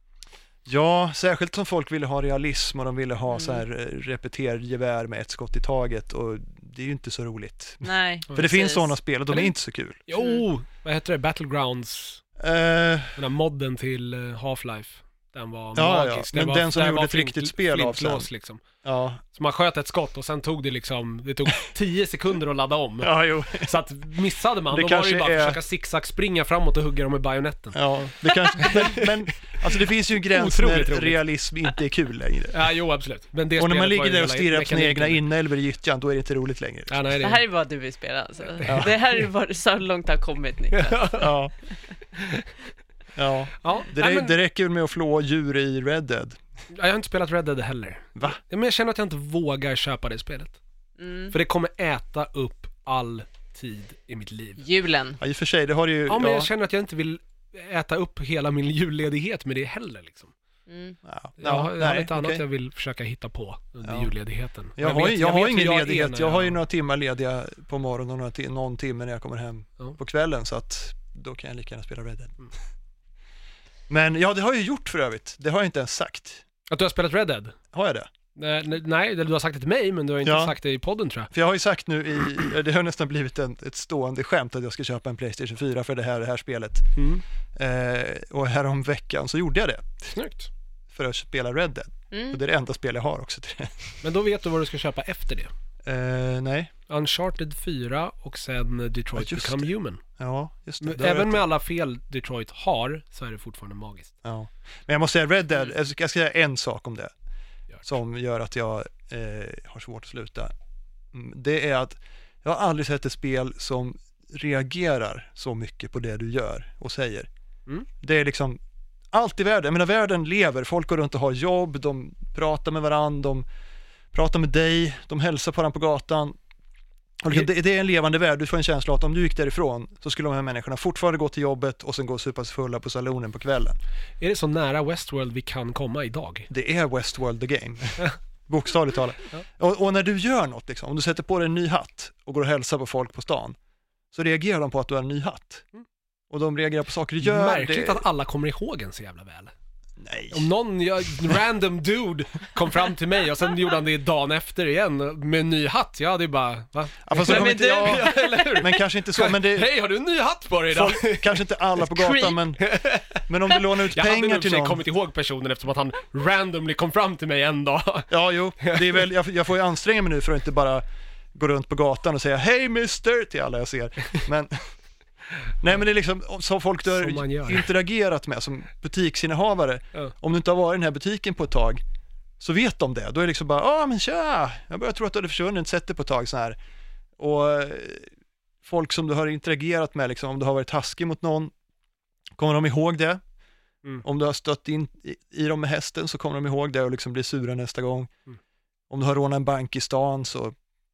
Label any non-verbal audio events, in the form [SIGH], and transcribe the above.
ja, särskilt som folk ville ha realism och de ville ha så här eh, repetergevär med ett skott i taget och det är ju inte så roligt. Nej, För det finns sådana spel och de Men är det- inte så kul. Jo, vad heter det? Battlegrounds, Eh, den här modden till eh, Half-Life. Den var Ja, ja, magisk. men var, den som där gjorde var ett riktigt flint- spel av flintlås, sen. liksom. ja, Så man sköt ett skott och sen tog det liksom, det [LAUGHS] tog 10 sekunder att ladda om. ja, jo. Så att missade man, Det då var det kanske ju bara är- att försöka zigzag springa framåt och hugga dem med bajonetten. Ja, det [LAUGHS] kanske, men, men alltså det finns ju en gräns när Otroligt roligt. realism inte är kul längre. Ja, jo absolut. Men det Och när man spelet var ligger ju där och hela stirrar på sina mekaniken. egna inälvor i gyttjan, då är det inte roligt längre. Ja, nej, det... det här är vad du vill spela alltså. Det här är vad, så långt det har kommit Niklas. [LAUGHS] [LAUGHS] Ja. Ja. ja, Det, nej, rä- men, det räcker väl med att flå djur i Red Dead. Jag har inte spelat Red Dead heller. Va? Ja, Men jag känner att jag inte vågar köpa det spelet. Mm. För det kommer äta upp all tid i mitt liv. Julen. Ja, i och för sig, det har det ju... Ja, men ja, jag känner att jag inte vill äta upp hela min julledighet med det heller liksom. Mm. ja, Jag har, jag har nej, lite annat okej. jag vill försöka hitta på under Ja. julledigheten. Jag har, ju- vet- jag har vet hur ingen jag är ledighet. när Jag har ju några timmar lediga på morgonen och några ti- någon timme när jag kommer hem Ja. Mm. på kvällen så att då kan jag lika gärna spela Red Dead. Men ja, det har jag ju gjort för övrigt. Det har jag inte ens sagt. Att du har spelat Red Dead? Har jag det? Nej, nej, nej, eller du har sagt det till mig, men du har inte Ja. sagt det i podden tror jag. För jag har ju sagt nu i, det har nästan blivit en, ett stående skämt att jag ska köpa en Playstation 4 för det här, det här spelet. Eh, och häromveckan så gjorde jag det Snyggt. för att spela Red Dead. Och Mm. det är det enda spel jag har också till det. Men då vet du vad du ska köpa efter det. Eh, nej, Uncharted 4 och sen Detroit Ja, just Become Human. ja, just det. Men Det har jag Även inte- med alla fel Detroit har, så är det fortfarande magiskt. Ja. Men jag måste säga Red Dead, jag ska jag ska säga en sak om det Mm. Gör det. som gör att jag eh, har svårt att sluta. Mm, Det är att jag har aldrig sett ett spel som reagerar så mycket på det du gör och säger. Mm. Det är liksom allt i världen, jag menar världen lever, folk går runt och har jobb, de pratar med varandra, de pratar med dig, de hälsar på varandra på gatan. Och liksom, det, det är en levande värld, du får en känsla att om du gick därifrån så skulle de här människorna fortfarande gå till jobbet och sen gå och supa sig fulla på salonen på kvällen. Är det så nära Westworld vi kan komma idag? Det är Westworld the game. [LAUGHS] Bokstavligt talat. Och, och när du gör något, liksom, om du sätter på dig en ny hatt och går och hälsar på folk på stan, så reagerar de på att du har en ny hatt. Mm. Och de reagerar på saker du gör. Märkligt det... att alla kommer ihåg en så jävla väl. Nej. Om någon jag, random dude kom fram till mig och sen gjorde han det dagen efter igen med en ny hatt. Jag hade ju bara, va? Ja, fast Alltså, så Vem kommer är inte du? [LAUGHS] jag... Eller hur? [LAUGHS] Men kanske inte så, men det... Hej, har du en ny hatt på dig idag? Folk, kanske inte alla på Creep. [LAUGHS] gatan, men, men om du lånar ut Jag hade nog i pengar och för till sig någon. kommit ihåg personen eftersom att han randomly kom fram till mig en dag. Ja, jo, det är väl, jag, jag får ju anstränga mig nu för att inte bara gå runt på gatan och säga hej mister till alla jag ser. Men, [LAUGHS] nej men det är liksom som folk du Som man har gör. interagerat med som butiksinnehavare. Ja. Om du inte har varit i den här butiken på ett tag så vet de det. Då är det liksom bara, ja men tja, jag börjar tro att du hade försvunnit, sett dig på ett tag så här. Och eh, folk som du har interagerat med, liksom, om du har varit taskig mot någon, kommer de ihåg det? Mm. Om du har stött in i, i dem med hästen så kommer de ihåg det och liksom blir sura nästa gång. Mm. Om du har rånat en bank i stan så,